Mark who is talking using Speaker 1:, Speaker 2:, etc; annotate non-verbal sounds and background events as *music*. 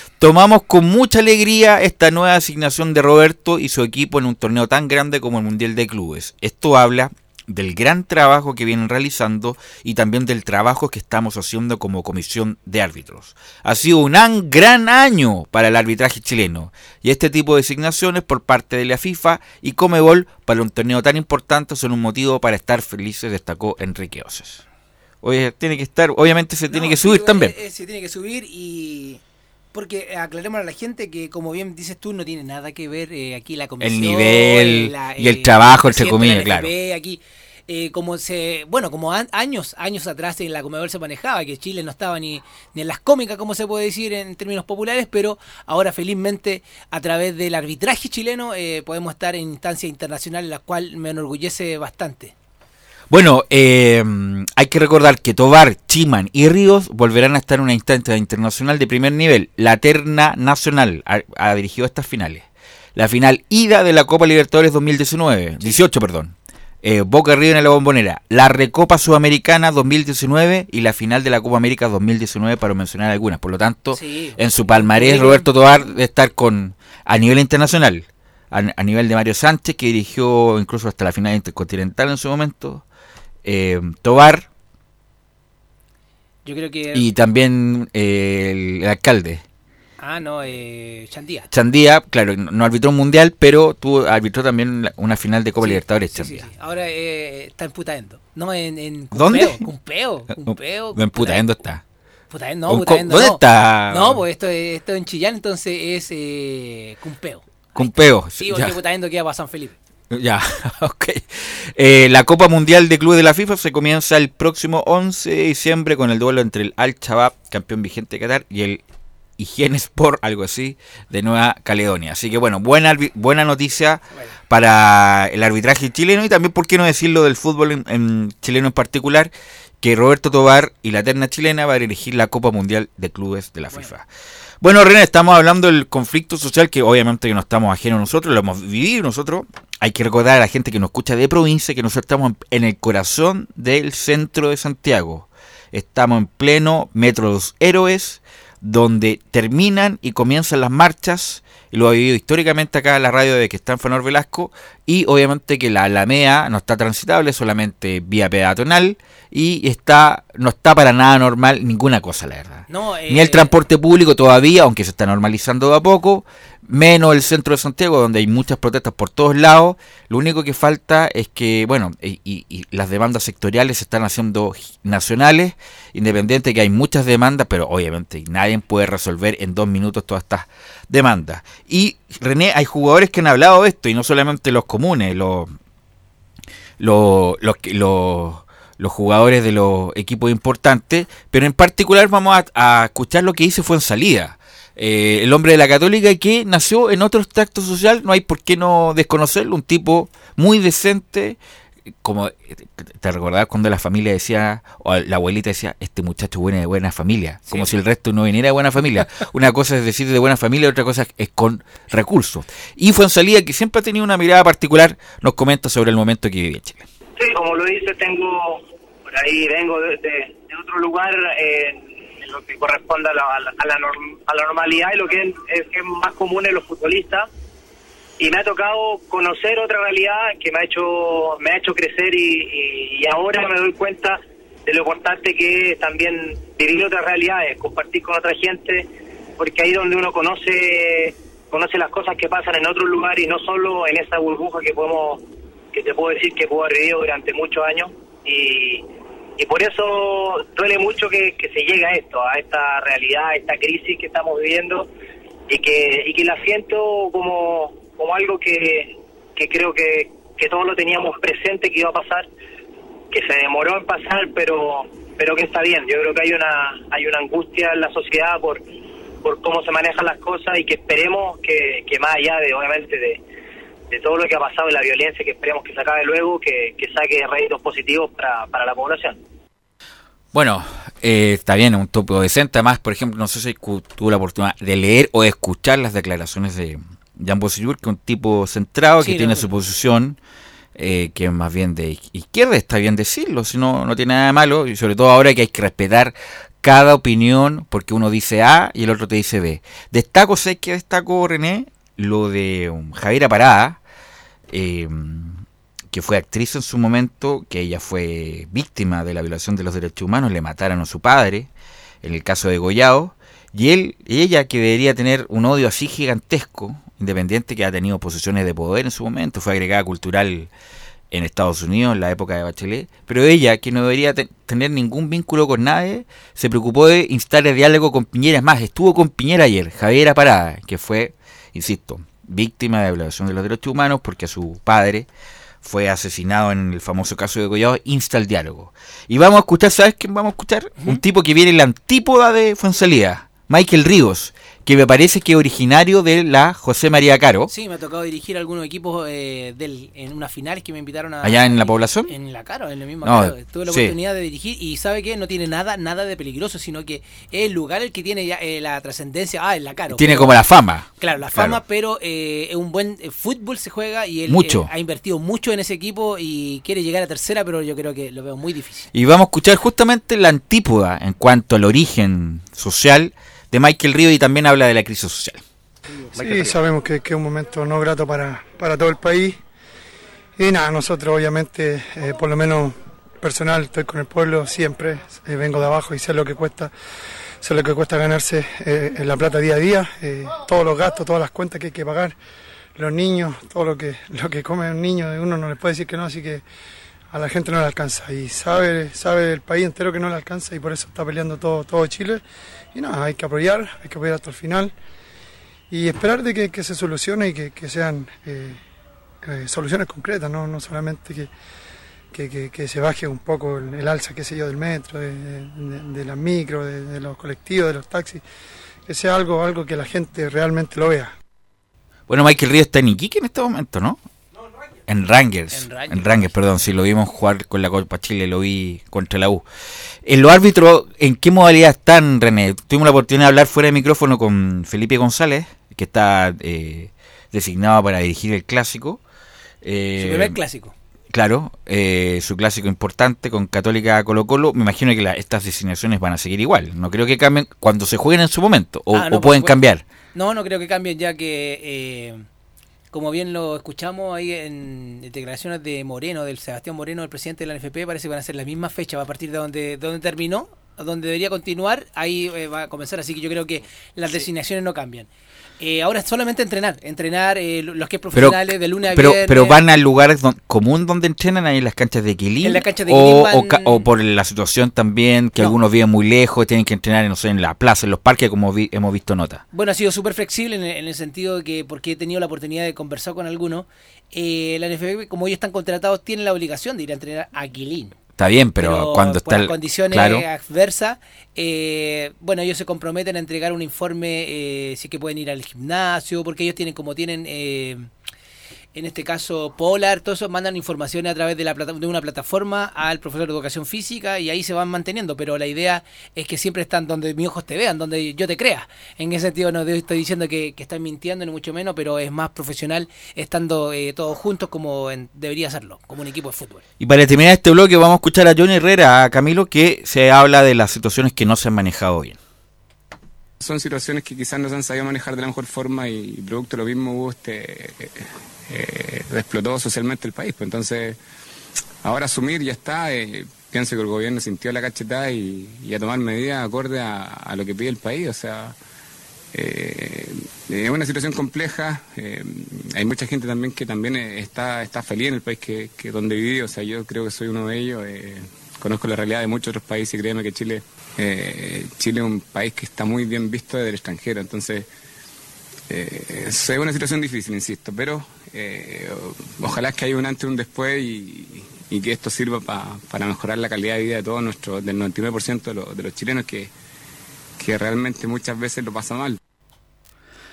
Speaker 1: Tomamos con mucha alegría esta nueva asignación de Roberto y su equipo en un torneo tan grande como el Mundial de Clubes. Esto habla del gran trabajo que vienen realizando y también del trabajo que estamos haciendo como comisión de árbitros. Ha sido un an- gran año para el arbitraje chileno y este tipo de asignaciones por parte de la FIFA y Comebol para un torneo tan importante son un motivo para estar felices, destacó Enrique Oces. Oye, tiene que estar, obviamente se tiene que subir
Speaker 2: eh,
Speaker 1: también.
Speaker 2: eh, se tiene que subir y... Porque aclaremos a la gente que, como bien dices tú, no tiene nada que ver eh, aquí la comisión.
Speaker 1: nivel
Speaker 2: la,
Speaker 1: y el
Speaker 2: eh,
Speaker 1: trabajo, entre comillas,
Speaker 2: NFP, Aquí, eh, como se, bueno, como an- años, años atrás en la Comebol se manejaba, que Chile no estaba ni, ni en las cómicas, como se puede decir en términos populares, pero ahora felizmente a través del arbitraje chileno eh, podemos estar en instancias internacionales, la cual me enorgullece bastante.
Speaker 1: Bueno, eh, hay que recordar que Tobar, Chiman y Ríos volverán a estar en una instancia internacional de primer nivel. La terna nacional ha, ha dirigido estas finales. La final ida de la Copa Libertadores 2019, 18, perdón. Eh, Boca River en la bombonera. La Recopa Sudamericana 2019 y la final de la Copa América 2019 para mencionar algunas. Por lo tanto,
Speaker 2: Sí.
Speaker 1: en su palmarés. Roberto Tobar de estar con a nivel internacional. A, a nivel de Mario Sánchez, que dirigió incluso hasta la final intercontinental en su momento eh, Tobar
Speaker 2: Yo creo que...
Speaker 1: y también eh, el, el alcalde.
Speaker 2: Ah, no, eh, Chandía.
Speaker 1: Chandía, claro, no arbitró un mundial, pero tuvo, arbitró también una final de Copa
Speaker 2: Sí,
Speaker 1: Libertadores
Speaker 2: sí,
Speaker 1: Chandía.
Speaker 2: sí. Ahora eh, está en Putaendo. No, en, en
Speaker 1: ¿Dónde?
Speaker 2: Cumpeo. *laughs* Cumpeo. Cumpeo.
Speaker 1: No, en Putaendo está.
Speaker 2: Putaendo, no, Putaendo.
Speaker 1: ¿Dónde
Speaker 2: no.
Speaker 1: está?
Speaker 2: No, pues esto es, esto es en Chillán, entonces es eh, Cumpeo.
Speaker 1: Cumpeo.
Speaker 2: Sí, porque Putaendo queda para San Felipe.
Speaker 1: Ya, *laughs* ok. Eh, la Copa Mundial de Clubes de la FIFA se comienza el próximo 11 de diciembre con el duelo entre el Al Shabab, campeón vigente de Qatar, y el Higiene Sport, algo así, de Nueva Caledonia. Así que bueno, buena, buena noticia
Speaker 2: Bueno,
Speaker 1: para el arbitraje chileno y también, por qué no decirlo, del fútbol en, en chileno en particular, que Roberto Tobar y la terna chilena va a dirigir la Copa Mundial de Clubes de la
Speaker 2: Bueno.
Speaker 1: FIFA. Bueno, René, estamos hablando del conflicto social que obviamente no estamos ajenos nosotros, lo hemos vivido nosotros. Hay que recordar a la gente que nos escucha de provincia que nosotros estamos en, el corazón del centro de Santiago. Estamos en pleno Metro Los Héroes, donde terminan y comienzan las marchas, lo ha vivido históricamente acá en la radio de que está en Fanor Velasco, y obviamente que la Alameda no está transitable, solamente vía peatonal, y está no está para nada normal ninguna cosa, la verdad.
Speaker 2: No, eh,
Speaker 1: Ni el transporte público todavía, aunque se está normalizando de a poco, menos el centro de Santiago, donde hay muchas protestas por todos lados. Lo único que falta es que, bueno, y, las demandas sectoriales se están haciendo nacionales, independiente que hay muchas demandas, pero obviamente nadie puede resolver en dos minutos todas estas demandas. Y René, hay jugadores que han hablado de esto, y no solamente los comunes, los, los, los, los, jugadores de los equipos importantes, pero en particular vamos a, a escuchar lo que dice fue en salida. El hombre de la católica que nació en otro extracto social, no hay por qué no desconocerlo, un tipo muy decente, como eh, te recordabas cuando la familia decía, o la abuelita decía, este muchacho viene de buena familia, como si el resto no viniera de buena familia. *laughs* Una cosa es decir de buena familia, otra cosa es con recursos. Y fue en salida que siempre ha tenido una mirada particular, nos comenta sobre el momento que vivía en Chile.
Speaker 3: Sí, como lo dice, tengo por ahí, vengo de, de- de otro lugar eh, lo que corresponde a la, a la, normalidad y lo que es, más común en los futbolistas. Y me ha tocado conocer otra realidad que me ha hecho me ha hecho crecer y, ahora me doy cuenta de lo importante que es también vivir otras realidades, compartir con otra gente, porque ahí donde uno conoce conoce las cosas que pasan en otros lugares y no solo en esa burbuja que podemos que te puedo decir que puedo haber vivido durante muchos años y, y por eso duele mucho que, que se llegue a esto, a esta realidad, a esta crisis que estamos viviendo y que, y que la siento como, como algo que, que creo que, que todos lo teníamos presente que iba a pasar, que se demoró en pasar, pero pero que está bien. Yo creo que hay una hay una angustia en la sociedad por por cómo se manejan las cosas y que esperemos que, que más allá de obviamente de, de todo lo que ha pasado y la violencia que esperemos que se acabe luego, que, que saque réditos positivos para, para la población.
Speaker 1: Bueno, eh, está bien, un topo decente. Además, por ejemplo, no sé si tuvo la oportunidad de leer o de escuchar las declaraciones de Jan Bosellur, que es un tipo centrado,
Speaker 2: Sí,
Speaker 1: que tiene
Speaker 2: no,
Speaker 1: su posición, eh, que es más bien de iz- izquierda, está bien decirlo, si no, no tiene nada de malo, y sobre todo ahora que hay que respetar cada opinión, porque uno dice A y el otro te dice B. Destaco, sé que destaco, René, lo de um, Javiera Parada, eh, que fue actriz en su momento, que ella fue víctima de la violación de los derechos humanos, le mataron a su padre, en el caso de Goyao, y él, ella que debería tener un odio así gigantesco, independiente que ha tenido posiciones de poder en su momento, fue agregada cultural en Estados Unidos en la época de Bachelet, pero ella, que no debería te- tener ningún vínculo con nadie, se preocupó de instar el diálogo con Piñera. Es más, estuvo con Piñera ayer, Javiera Parada, que fue, insisto, víctima de violación de los derechos humanos porque su padre fue asesinado en el famoso caso de Goyao, insta el diálogo. Y vamos a escuchar, ¿sabes quién vamos a escuchar? Un tipo que viene en la antípoda de Fuensalida, Michael Ríos, que me parece que es originario de la José María Caro,
Speaker 2: Sí, me ha tocado dirigir algunos equipos eh, del, en unas finales que me invitaron a...
Speaker 1: allá en la población.
Speaker 2: En la Caro, en la misma
Speaker 1: No,
Speaker 2: Caro. Tuve la
Speaker 1: sí.
Speaker 2: oportunidad de dirigir y sabe que no tiene nada nada de peligroso, sino que es el lugar el que tiene ya eh, la trascendencia. Ah, en la Caro.
Speaker 1: Tiene
Speaker 2: Pero-
Speaker 1: como la fama.
Speaker 2: Claro, la
Speaker 1: Claro.
Speaker 2: fama, pero eh, es un buen eh, fútbol se juega y él
Speaker 1: Mucho.
Speaker 2: eh, ha invertido mucho en ese equipo y quiere llegar a tercera, pero yo creo que lo veo muy difícil.
Speaker 1: Y vamos a escuchar justamente la antípoda en cuanto al origen social de Michael Ríos y también habla de la crisis social.
Speaker 4: Sí, sabemos que, que es un momento no grato para, para todo el país. Y nada, nosotros obviamente, eh, por lo menos personal, estoy con el pueblo siempre, eh, vengo de abajo y sé lo que cuesta, sé lo que cuesta ganarse eh, en la plata día a día, eh, todos los gastos, todas las cuentas que hay que pagar, los niños, todo lo que, lo que come un niño, uno no les puede decir que no, así que a la gente no le alcanza y sabe, sabe el país entero que no le alcanza y por eso está peleando todo, todo Chile. Y nada, hay que apoyar, hay que apoyar hasta el final y esperar de que, se solucione y que, sean eh, eh, soluciones concretas, no, no solamente que, que, que- se baje un poco el, alza, qué sé yo, del metro, de, las micros, de, los colectivos, de los taxis, que sea algo, algo que la gente realmente lo vea.
Speaker 1: Bueno, Michael Ríos está en Iquique en este momento, ¿no? En Rangers.
Speaker 2: En
Speaker 1: En
Speaker 2: Rangers.
Speaker 1: Perdón. Si lo vimos jugar con la Copa Chile, lo vi contra la U. En los árbitros, ¿en qué modalidad están, René? Tuvimos la oportunidad de hablar fuera de micrófono con Felipe González, que está eh, designado para dirigir el clásico. Eh,
Speaker 2: Su primer clásico.
Speaker 1: claro, eh, su clásico importante con Católica Colo Colo. Me imagino que estas designaciones van a seguir igual. No creo que cambien cuando se jueguen en su momento, o,
Speaker 2: Ah, no,
Speaker 1: o pueden
Speaker 2: pues,
Speaker 1: cambiar.
Speaker 2: No, no creo que cambien ya que, eh, como bien lo escuchamos ahí en declaraciones de Moreno, del Sebastián Moreno, el presidente de la NFP, parece que van a ser las mismas fechas, va a partir de donde, de donde terminó, donde debería continuar, ahí eh, va a comenzar, así que yo creo que las designaciones no cambian. Eh, ahora es solamente entrenar, entrenar eh, los que es
Speaker 1: Pero,
Speaker 2: profesionales de lunes a
Speaker 1: pero,
Speaker 2: viernes.
Speaker 1: pero van a lugares don- común donde entrenan ahí en las canchas de Quilín.
Speaker 2: En las canchas de
Speaker 1: o,
Speaker 2: Quilín
Speaker 1: o
Speaker 2: van-
Speaker 1: ca- o por la situación también que
Speaker 2: No.
Speaker 1: algunos viven muy lejos, tienen que entrenar no sé, en la plaza, en los parques, como vi- hemos visto nota.
Speaker 2: Bueno, ha sido súper flexible en el, en el sentido de que, porque he tenido la oportunidad de conversar con algunos, eh, la NFP, como ellos están contratados, tienen la obligación de ir a entrenar a Quilín.
Speaker 1: Está bien, pero, cuando
Speaker 2: por
Speaker 1: está
Speaker 2: las condiciones
Speaker 1: claro,
Speaker 2: adversas, eh, bueno, ellos se comprometen a entregar un informe eh, si es que pueden ir al gimnasio, porque ellos tienen como tienen eh, en este caso Polar, todo eso mandan informaciones a través de, la plata- de una plataforma al profesor de educación física y ahí se van manteniendo, pero la idea es que siempre están donde mis ojos te vean, donde yo te crea. En ese sentido no estoy diciendo que, que están mintiendo ni mucho menos, pero es más profesional estando eh, todos juntos como en- debería serlo, como un equipo de fútbol.
Speaker 1: Y para terminar este bloque vamos a escuchar a Johnny Herrera, a Camilo, que se habla de las situaciones que no se han manejado bien.
Speaker 5: Son situaciones que quizás no se han sabido manejar de la mejor forma y producto de lo mismo hubo este, eh, explotó socialmente el país. Pues entonces, ahora asumir ya está. eh, pienso que el gobierno sintió la cachetada y, a tomar medidas acorde a, a lo que pide el país. O sea, eh, es una situación compleja. eh, hay mucha gente también que también está, está feliz en el país que, donde vive. O sea, yo creo que soy uno de ellos. conozco la realidad de muchos otros países y créeme que Chile, Chile es un país que está muy bien visto desde el extranjero. Entonces, eh, es una situación difícil, insisto, pero eh, ojalá que haya un antes y un después y, y que esto sirva pa- para mejorar la calidad de vida de todos nuestros, del 99% de, los- de los chilenos que, que realmente muchas veces lo pasa mal.